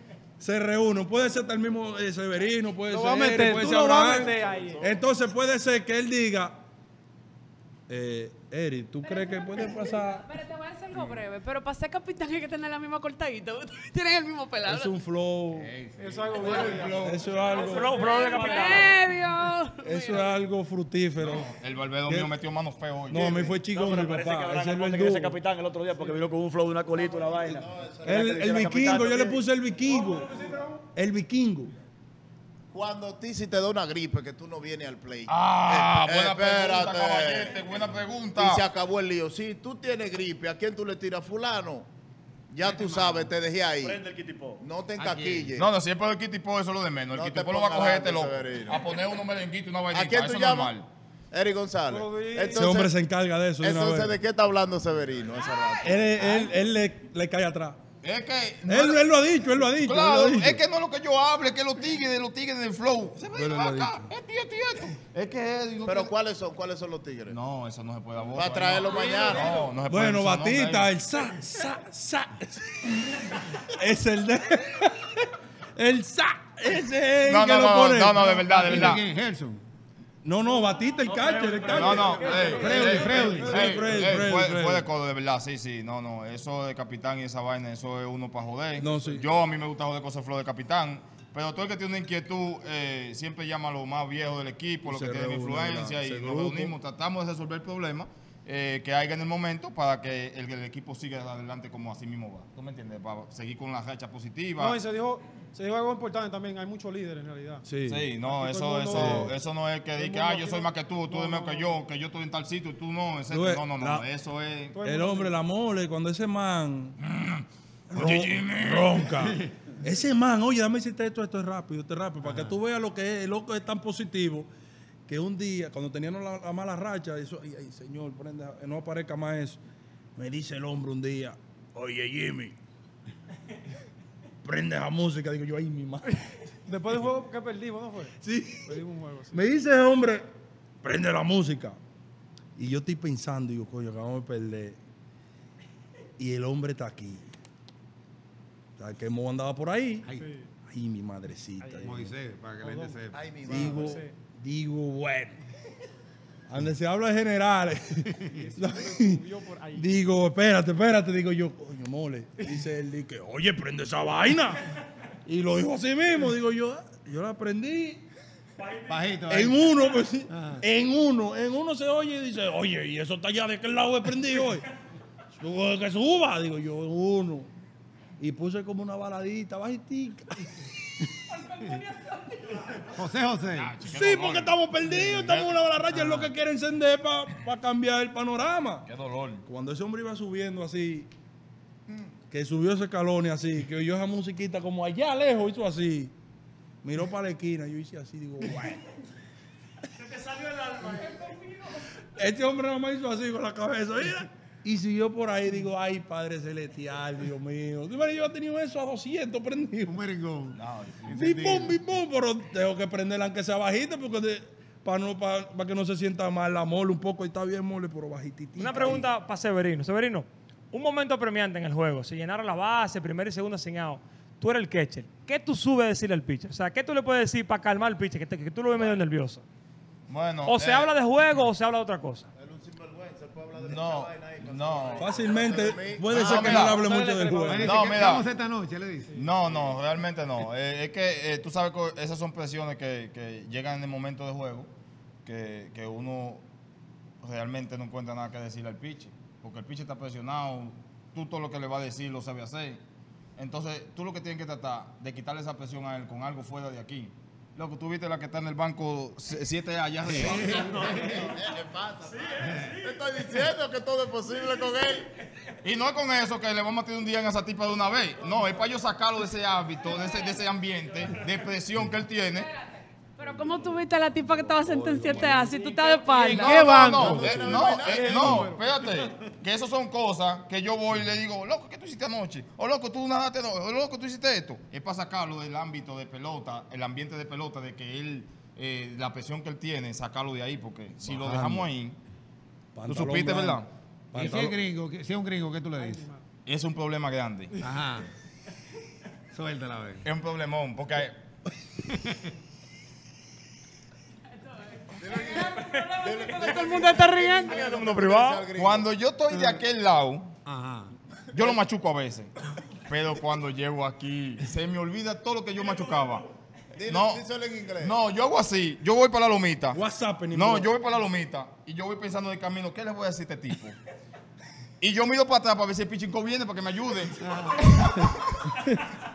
se reúnen. Puede ser el mismo eh, Severino, puede Lo ser meter, puede ser Abraham. Entonces puede ser que él diga, eh, Eric, ¿tú crees que puede pasar? Pero te voy a hacer algo breve. Pero para ser capitán hay que tener la misma cortadita. Tienen el mismo pelado. Es un flow. Eso es algo bueno. Eso es algo. Flow, flow de capitán. Eso es algo fructífero. El Barbedo ¿Qué? mío metió mano feo hoy. No, a mí fue mi parece que papá. Ese el capitán el otro día porque vino con un flow de una colita, una vaina. El, el vikingo, yo le puse el vikingo. El vikingo. Cuando Tizi te da una gripe que tú no vienes al play. Ah, Eh, buena espérate. pregunta, caballete, buena Y se pregunta. acabó el lío. Si tú tienes gripe, ¿a quién tú le tiras? Fulano. Ya tú sabes, te dejé ahí. Prende el kitipo. No te encaquilles. No, no, si es por el kitipo, eso es lo de menos. El No kitipo lo va a pongas coger adelante, loco. Severino. A poner unos merenguitos y una ¿A vainita. quién Eso tú llamas? normal. Eric González. Ese hombre se encarga de eso. entonces. ¿de qué está hablando Severino ese rato? Él, él, él le, le cae atrás. Es que. Él, él lo ha dicho, él lo ha dicho. él lo Claro, ha dicho. es que no es lo que yo hable, es que los tigres de los tigres del flow. Se ha acá, esto y esto y esto. Es que digo Pero que- ¿cuáles son, ¿cuáles son los tigres? No, eso no se puede dar voto, Va a traerlo no. mañana. No, no se puede Bueno, Batista, el sa, sa, sa. Es el de. El sa. Ese es el No, que no, lo pone. no, no, de verdad, de verdad. ¿Quién? Gerson. No, no, Batista, el catcher, el catcher. No, no, ey, Freddy, Freddy. fue, de codo, de verdad, sí, sí, no, no, eso de capitán y esa vaina, eso es uno para joder. No, sí. Yo a mí me gusta joder cosas flow de capitán, pero todo el que tiene una inquietud eh, siempre llama a lo más viejo del equipo, lo Se que tiene reúne, influencia ¿verdad? y nos reunimos, tratamos de resolver el problema eh, que haya en el momento para que el, el equipo siga adelante como así mismo va. ¿Tú me entiendes? Para seguir con la racha positiva. No, y se dijo, se dijo algo importante también. Hay muchos líderes en realidad. Sí. Sí, no, Aquí eso, eso, eso no es que diga, ah, yo soy más que tú, tú no, eres más que yo, que yo estoy en tal sitio y tú no, etcétera. No, no, no, la- eso es... El hombre, la mole, cuando ese man Oye, Jimmy. ronca. Ese man, oye, dame decirte esto, esto es rápido, esto es rápido, para que tú veas lo que es, el loco es tan positivo que un día, cuando teníamos la, la mala racha, eso, ay, ay, señor, prende, no aparezca más eso. Me dice el hombre un día, oye, Jimmy, prende la música. Digo yo, ay, mi madre. Después del juego que perdimos, ¿no fue? Sí. Perdimos un juego, sí. Me dice el hombre, prende la música. Y yo estoy pensando, digo, coño, acabamos de perder. Y el hombre está aquí. ¿Sabes que hemos andado por ahí? Ay, Sí. Ay, mi madrecita. digo. Moisés, para que la gente sepa. Ay, mi Digo, Moisés. Digo, bueno. Donde se habla de generales. Digo, espérate, espérate. Digo yo, coño, mole. Dice él, dice, oye, prende esa vaina. Y lo dijo así mismo. Digo yo, "Ah, yo la aprendí. Bajito. En uno, pues sí. Ajá. En uno, en uno se oye y dice, oye, ¿y eso está allá de qué lado he prendido hoy? Subo, que suba, digo yo, en uno. Y puse como una baladita bajitica. José José. Sí, porque estamos perdidos, estamos en una bala raya, es lo que quiere encender para cambiar el panorama. Qué dolor. Cuando ese hombre iba subiendo así, que subió ese calón y así, que oyó esa musiquita como allá lejos, hizo así. Miró para la esquina, yo hice así, digo, bueno. Este hombre nada más hizo así con la cabeza, mira. Y siguió por ahí, digo, ay, Padre Celestial, Dios mío. Yo he tenido eso a 200 prendido. Un merengón. Bim, bum, pero tengo que prenderla aunque sea bajita porque para no, pa- pa que no se sienta mal la mole un poco. Está bien mole, pero bajitita. Una pregunta para Severino. Severino, un momento premiante en el juego. Se llenaron la base, primero y segundo sin out. Tú eres el catcher. ¿Qué tú subes a decirle al pitcher? O sea, ¿qué tú le puedes decir para calmar al pitcher? Que, te- que tú lo ves medio nervioso. Bueno. O se eh, habla de juego o se habla de otra cosa. De No, no. Fácilmente puede Ah, ser que no mira. le hable mucho del juego. No, ¿qué mira. vamos a hacer esta noche? Le dice. No, no, realmente no. Eh, es que eh, tú sabes que esas son presiones que, que llegan en el momento de juego, que, que uno realmente no encuentra nada que decirle al pitcher. Porque el pitcher está presionado, tú todo lo que le va a decir lo sabe hacer. Entonces, tú lo que tienes que tratar de quitarle esa presión a él con algo fuera de aquí. Loco, tú viste la que está en el banco 7 allá arriba. ¿Qué pasa? Te estoy diciendo que todo es posible con él. Y no es con eso que le vamos a meter un día en esa tipa de una vez. No, es para yo sacarlo de ese hábito, de ese, de ese ambiente de presión que él tiene. Pero ¿cómo tú viste a la tipa que estaba sentenciada así? Tú estás de espalda. ¿Qué banco? No, eh, no, eh, no, espérate. Que eso son cosas que yo voy y le digo, loco, ¿qué tú hiciste anoche? O loco, tú nadaste, no. o loco, tú hiciste esto. Es para sacarlo del ámbito de pelota, el ambiente de pelota, de que él, eh, la presión que él tiene, sacarlo de ahí, porque si lo dejamos ahí, tú Pantalón supiste, blanco. ¿verdad? Y si es gringo, que- si es un gringo, ¿qué tú le dices? Es un problema grande. Ajá. Suéltala, a ver. Es un problemón, porque Todo el mundo está riendo. cuando yo estoy de aquel lado, Ajá. yo lo machuco a veces. Pero cuando llego aquí, se me olvida todo lo que yo machucaba. Dile, No, díselo en inglés. no, yo hago así. Yo voy para la lomita. WhatsApp en No, yo voy para la lomita y yo voy pensando de camino, ¿qué le voy a decir a este tipo? Y yo miro para atrás para ver si el pichinco viene para que me ayude.